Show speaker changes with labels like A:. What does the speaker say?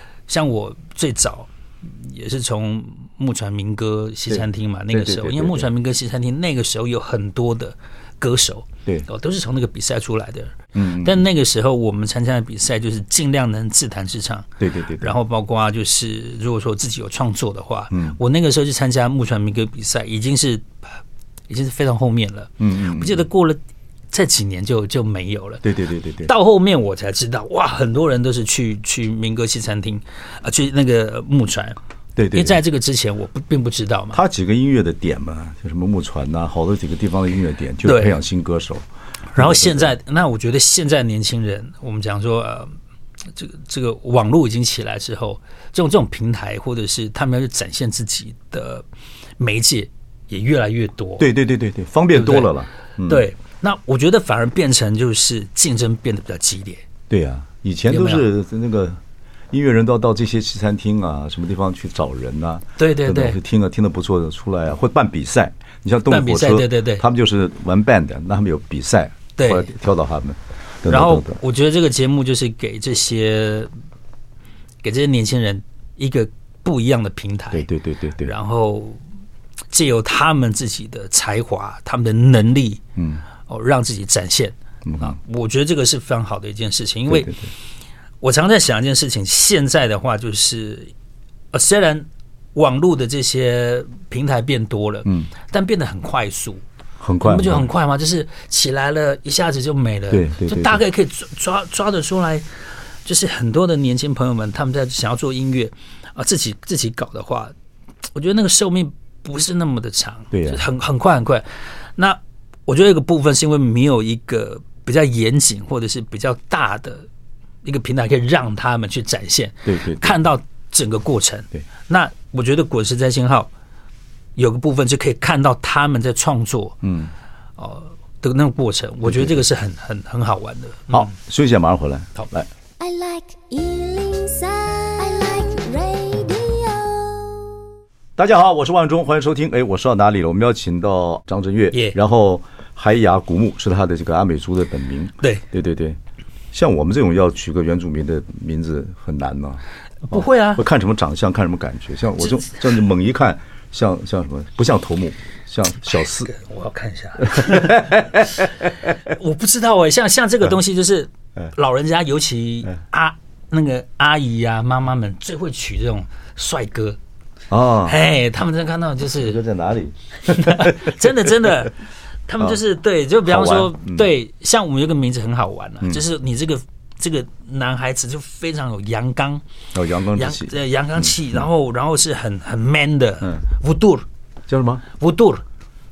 A: 像我最早也是从木船民歌西餐厅嘛，那
B: 对
A: 个时
B: 对对
A: 候，
B: 对对
A: 因为木船民歌西餐厅那个时候有很多的歌手，
B: 对
A: 哦，都是从那个比赛出来的。
B: 嗯，
A: 但那个时候我们参加的比赛就是尽量能自弹自唱，
B: 对对对。对
A: 然后包括就是如果说自己有创作的话，嗯，我那个时候去参加木船民歌比赛，已经是已经是非常后面了，
B: 嗯嗯嗯
A: 我记得过了这几年就就没有了。
B: 对对对对对。
A: 到后面我才知道，哇，很多人都是去去民歌西餐厅啊、去那个木船，
B: 对
A: 因
B: 对，对
A: 为在这个之前我不并不知道嘛。
B: 他几个音乐的点嘛，就什么木船呐、好多几个地方的音乐点，就是
A: 对
B: 培养新歌手。
A: 然后现在，那我觉得现在年轻人，我们讲说，呃，这个这个网络已经起来之后，这种这种平台或者是他们要去展现自己的媒介也越来越多。
B: 对对对对对，方便
A: 对
B: 多
A: 不对
B: 了了。嗯，
A: 对那我觉得反而变成就是竞争变得比较激烈。
B: 对呀、以前
A: 有
B: 都
A: 没有
B: 是那个音乐人都要到这些西餐厅啊，什么地方去找人呐、
A: 对对
B: 等等
A: 对
B: 就听了听的不错的出来啊，会办比赛。你像动
A: 办
B: 力
A: 比
B: 火
A: 赛
B: 车，
A: 对对对
B: 他们就是玩 band，的那他们有比赛，
A: 对
B: 后来挑到他们。等等
A: 然后
B: 等等
A: 我觉得这个节目就是给这些给这些年轻人一个不一样的平台。
B: 对对对对对，
A: 然后借由他们自己的才华、他们的能力，嗯，哦，让自己展现。啊，我觉得这个是非常好的一件事情，因为
B: 嗯对对对
A: 我常在想一件事情，现在的话就是，呃，虽然网络的这些平台变多了，嗯，但变得很快速，
B: 很
A: 你
B: 快，嗯
A: 不觉得很快吗？就是起来了，一下子就没了，
B: 对对对
A: 就大概可以抓抓抓得出来。就是很多的年轻朋友们，他们在想要做音乐啊，自己自己搞的话，我觉得那个寿命不是那么的长，
B: 对啊呀
A: 就是很很快很快。那我觉得一个部分是因为没有一个比较严谨或者是比较大的一个平台可以让他们去展现，
B: 对对对
A: 看到整个过程。
B: 对，
A: 那我觉得滚石在信号有个部分是可以看到他们在创作，嗯，哦、的那个过程，我觉得这个是很很很好玩的。
B: 好，休息一下，马上回来。
A: 好
B: 来。
C: I like Ealing Sound. I like radio.
B: 大家好，我是万忠，欢迎收听。哎，我说到哪里了？我们邀请到张震岳
A: Yeah
B: 然后海雅古木是他的这个阿美族的本名。
A: 对
B: 对对对，像我们这种要取个原住民的名字很难呢、
A: 不会啊
B: 会，看什么长相，看什么感觉。像我这种这样子猛一看，像像什么？不像头目，像小四。
A: 我要看一下， 我不知道哎、像像这个东西，就是老人家，尤其阿那个阿姨啊、妈妈们最会取这种帅哥，
B: 啊。
A: 哎，他们真的看到就
B: 你说
A: 是
B: 在哪里？
A: 真的真的，他们就是对，就比方
B: 好
A: 说
B: 玩嗯
A: 对，像我们有个名字很好玩啊，就是你这个这个男孩子就非常有阳刚
B: 哦，阳光之
A: 阳
B: 气
A: 呃阳刚
B: 嗯
A: 气，然后然后是很很 man 的，无度
B: 叫什么？
A: 无度